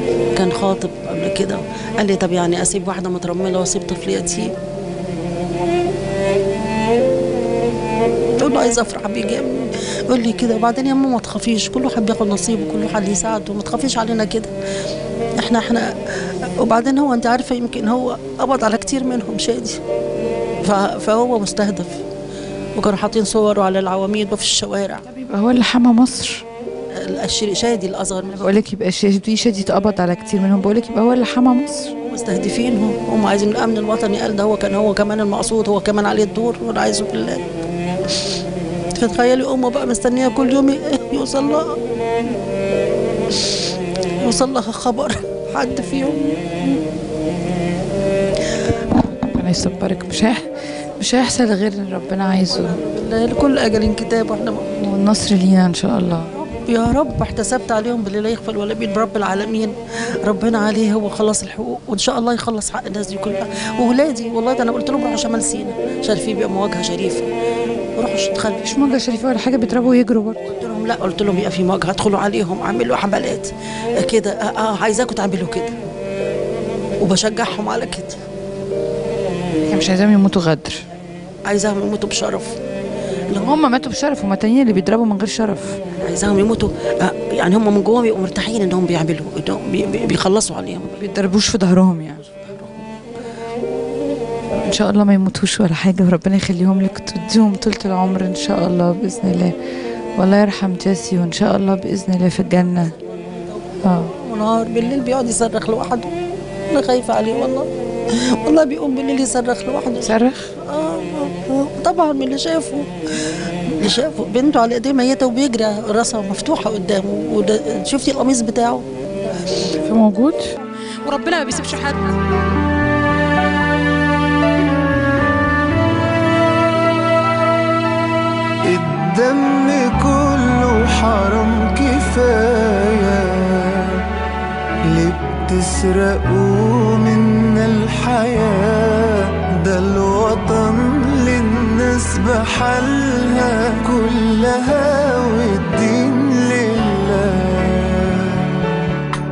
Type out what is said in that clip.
كان خاطب قبل كده. قال لي طب يعني أسيب واحدة مترملة وأسيب طفل يتيم تقول له عايز أفرح بيك يا ابني يقول لي كده وبعدين يا ماما ما تخافيش كل واحد بياخد نصيبه كل واحد يساعده ما تخافيش علينا كده. إحنا إحنا وبعدين هو أنت عارفة يمكن هو قبض على كتير منهم شادي فهو مستهدف وكانوا حاطين صوره على العواميد وفي الشوارع. طب يبقى هو اللي حمى مصر. شادي الأصغر منهم. بقول لك يبقى شادي شادي اتقبض على كتير منهم. بقول لك يبقى هو اللي حمى مصر. مستهدفينهم هم عايزين الأمن الوطني. قال ده هو كان هو كمان المقصود هو كمان عليه الدور عايزه بالله. فتخيلي امه بقى مستنية كل يوم يوصل لها؟ يوصل لها خبر حد فيهم؟ ربنا يصبرك. مش هيح... مش هيحصل غير اللي ربنا عايزه. بالله لكل أجل كتاب وإحنا والنصر لينا إن شاء الله. يا رب احتسبت عليهم باللي لا يغفل ولا بيد برب العالمين. ربنا عليه هو خلص الحقوق وإن شاء الله يخلص حق الناس دي كلها. واولادي والله ده أنا قلت لهم روحوا شمال سينا عشان في بيبقى مواجهة شريفة. روحوا اشتغلوا مش موجة شريفة ولا حاجة بيضربوا ويجروا برضه. قلت لهم لا قلت لهم يبقى في مواجهه ادخلوا عليهم اعملوا حملات كده. آه, آه عايزاكم تعملوا كده. وبشجعهم على كده. هي مش عايزاهم يموتوا غدر. عايزاهم يموتوا بشرف. هم هم ماتوا بشرف هما التانيين اللي بيضربوا من غير شرف. عايزاهم يموتوا. آه يعني هم من جواهم يبقوا مرتاحين إنهم بيعملوا إنهم بي- بي- بيخلصوا عليهم. ما بيتضربوش في ظهرهم يعني. إن شاء الله ما يموتوش ولا حاجة وربنا يخليهم لك تديهم طولة العمر إن شاء الله بإذن الله. والله يرحم جاسي وإن شاء الله بإذن الله في الجنة. آه. ونهار بالليل بيقعد يصرخ لوحده. أنا خايفة عليه والله. والله بيقوم بالليل يصرخ لوحده. صرخ آه آه، طبعا من اللي شافه. اللي شافه. بنته على إيديه ميتة وبيجري راسها مفتوحة قدامه. شفتي القميص بتاعه؟ في موجود؟ وربنا ما بيسيبش حد. حرام كفاية. اللي بتسرقوا منا الحياة؟ ده الوطن للناس بحالها. كلها والدين لله.